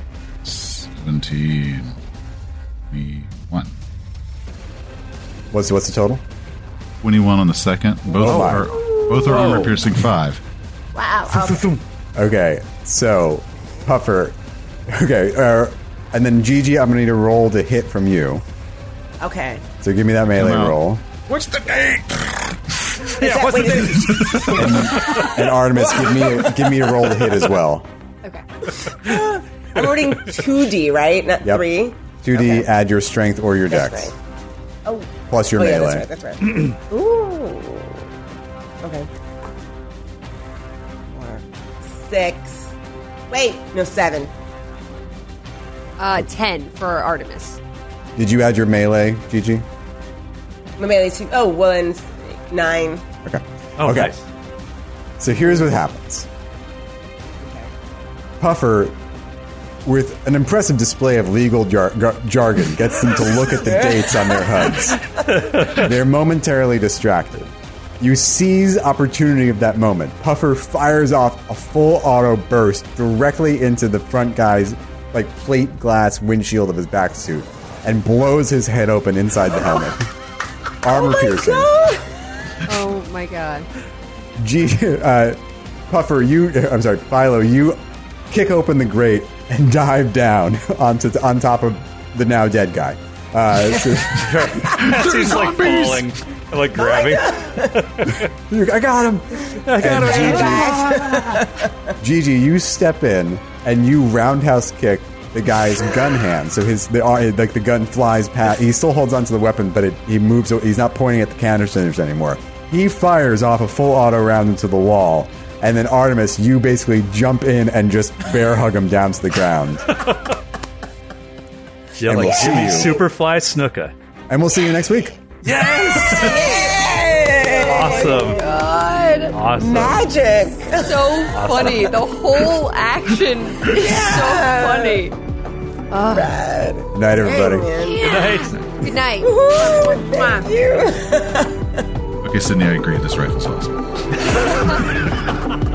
Seventeen. Twenty-one. What's what's the total? Twenty-one on the second. Both Oh, my. are both are armor piercing five. Okay, so puffer. Okay, uh, and then GG. I'm gonna need a roll to hit from you. Okay. So give me that melee Come out. roll. What's the date? Is that, wait, is it- And Artemis, give me a, give me a roll to hit as well. Okay. I'm ordering 2D, right? Not Yep. 3? Two D. Add your strength or your dex That's right. Oh, plus your oh yeah, melee. that's right. That's right. Ooh. Okay. Four. Six. Wait, no, seven. Uh, ten for Artemis. Did you add your melee, GG? My melee's two. Oh, well, and s- nine. Okay. Oh, okay. nice. So here's what happens. Puffer, with an impressive display of legal jar- gar- jargon, gets them to look at the dates on their HUDs. They're momentarily distracted. You seize opportunity of that moment. Puffer fires off a full auto burst directly into the front guy's like plate glass windshield of his back suit and blows his head open inside the helmet. Armor piercing. Oh my god. G, uh, Puffer, you, I'm sorry, Philo, you kick open the grate and dive down onto on top of the now dead guy. Uh, so- He's like falling, like grabbing. you're, I got him. I got Ah. Gigi, you step in and you roundhouse kick the guy's gun hand. So his the ar- like the gun flies past. He still holds onto the weapon, but it, he moves. He's not pointing at the canisters anymore. He fires off a full auto round into the wall, and then Artemis, you basically jump in and just bear hug him down to the ground. Yeah, And like we'll see you. Superfly Snooka. And we'll see you next week. Yes! awesome. Awesome. Magic. So funny. The whole action is so funny. Good night, everybody. Nice. Good night. Oh, Ooh, thank you. Okay, Sydney, I agree. This rifle's awesome.